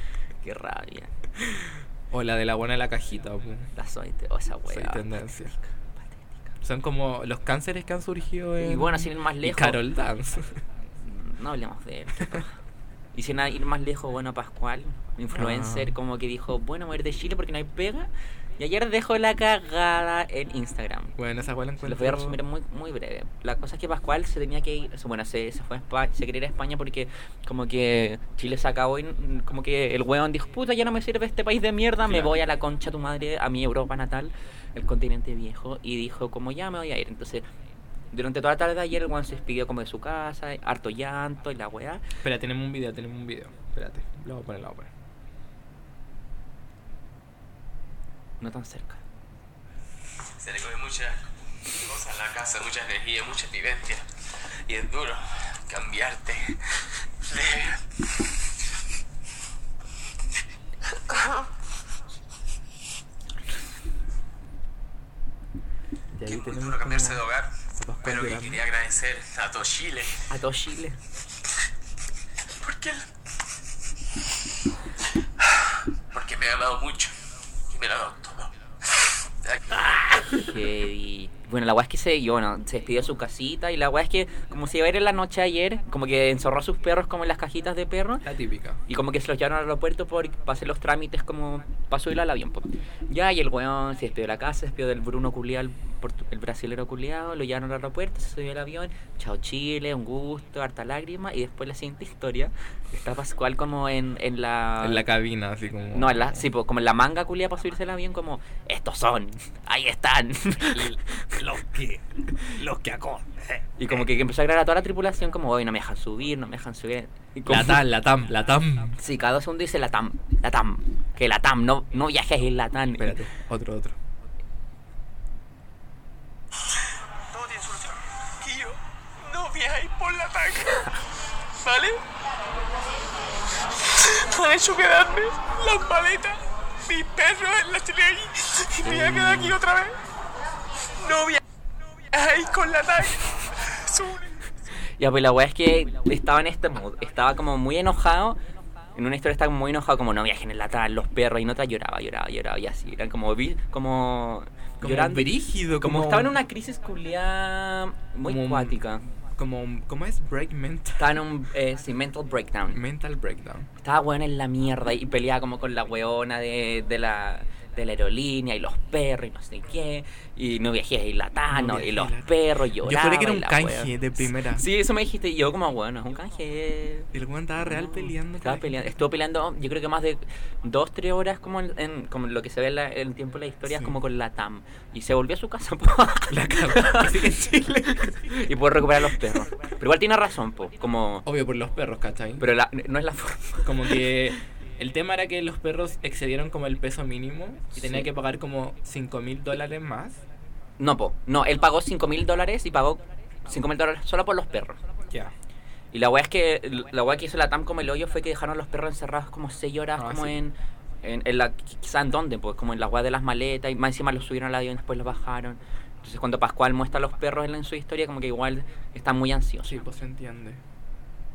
Qué rabia. O la de la buena de la cajita. po. La soy, te- o esa wea. Soy tendencia. patética. Son como los cánceres que han surgido en. Y bueno, sin ir más y lejos. Carol Dance. No hablemos de él. qué paja. y sin ir más lejos, bueno, Pascual, influencer, Ah. como que dijo, bueno, voy a ir de Chile porque no hay pega. Y ayer dejó la cagada en Instagram. Bueno, esa buena encuentro. Los voy a resumir muy, muy breve. La cosa es que Pascual se tenía que ir, bueno, se, se fue a España, se quería ir a España porque como que Chile se acabó y mm, como que el weón dijo, puta, ya no me sirve este país de mierda, me Claro. voy a la concha tu madre, a mi Europa natal, el continente viejo, y dijo, como ya me voy a ir. Entonces, durante toda la tarde de ayer el weón se despidió como de su casa, harto llanto y la weá. Espera, tenemos un video, tenemos un video. Espérate, lo voy a poner, lo voy a poner. No tan cerca. se le coge muchas cosas en la casa, mucha energía, mucha vivencia. Y es duro cambiarte. de- Y que ahí es muy tenemos duro cambiarse de como- hogar. Pascual Pero que llorando. quería agradecer a todo Chile. A todo Chile. Porque, porque me ha dado mucho. Y me lo ha dado todo. Heavy. Bueno, la weá es que se, yo, bueno, se despidió de su casita y la weá es que como se iba a ir en la noche ayer, como que encerró a sus perros como en las cajitas de perros La típica. y como que se los llevaron al aeropuerto por, para hacer los trámites como para subirlo al avión. po. Ya, y el weón se despidió de la casa, se despidió del Bruno Culeado, el, portu- el brasilero culiado, lo llevaron al aeropuerto, se subió al avión, chao Chile, un gusto, harta lágrima y después la siguiente historia está Pascual como en, en la... En la cabina, así como. Ah. no, en la, sí, po, como en la manga culiada para subirse al avión, como, estos son, ahí están. Los que. Los que acon. Y como que empezó a grabar a toda la tripulación como, hoy no me dejan subir, no me dejan subir. Y como- La TAM, la TAM, la TAM. Sí, cada dos segundos dice la TAM, la TAM, que la TAM, no, no viajes en la TAM. Espérate, otro, otro. Todo tiene solución. Y yo no viajé por la tanga. ¿Vale? Han hecho quedarme las maletas, mis perros en la chile y me voy a quedar aquí otra vez. No viajé ahí con la tanga. Ya, pues la weá es que estaba en este mood, estaba como muy enojado. En una historia estaba muy enojado, como no viajen en la TAM, los perros, y en otra lloraba, lloraba, lloraba, y así. Eran como, vi- como, Como llorando. brígido, Como, como. estaba en una crisis culiada muy como un- cuática. Como. ¿Cómo es? Break mental. Estaba en un eh, sí, mental breakdown. Mental breakdown. Estaba weón en la mierda y peleaba como con la weona de, de la, de la aerolínea y los perros y no sé qué. Y no viajé a Islatano No viajé y a los Isla- perros Yo lloraban. juré que era un canje de primera. Sí, eso me dijiste. Y yo como, bueno, es un canje. El weón estaba real No, peleando. Estaba con- peleando. Estuvo peleando, yo creo que más de dos, tres horas como en, en- como lo que se ve en, la- en el tiempo de la historia, Sí. como con la TAM. Y se volvió a su casa. po. La cagó. Así que en Chile. y pudo recuperar a los perros. Pero igual tiene razón, po. Como... Obvio por los perros, ¿cachai? Pero la- no es la forma. Como que el tema era que los perros excedieron como el peso mínimo y tenía Sí. que pagar como 5 mil dólares más. No, po. No, él pagó 5 mil dólares y pagó 5 mil dólares solo por los perros. Ya. Y la weá es que la weá que hizo la TAM como el hoyo fue que dejaron a los perros encerrados como 6 horas, Ah, como sí. en, en, en la. Quizá en dónde, pues, como en la weá de las maletas. Y más encima los subieron al avión, después los bajaron. Entonces, cuando Pascual muestra a los perros en, la- en su historia, como que igual está muy ansioso. Sí, pues se entiende.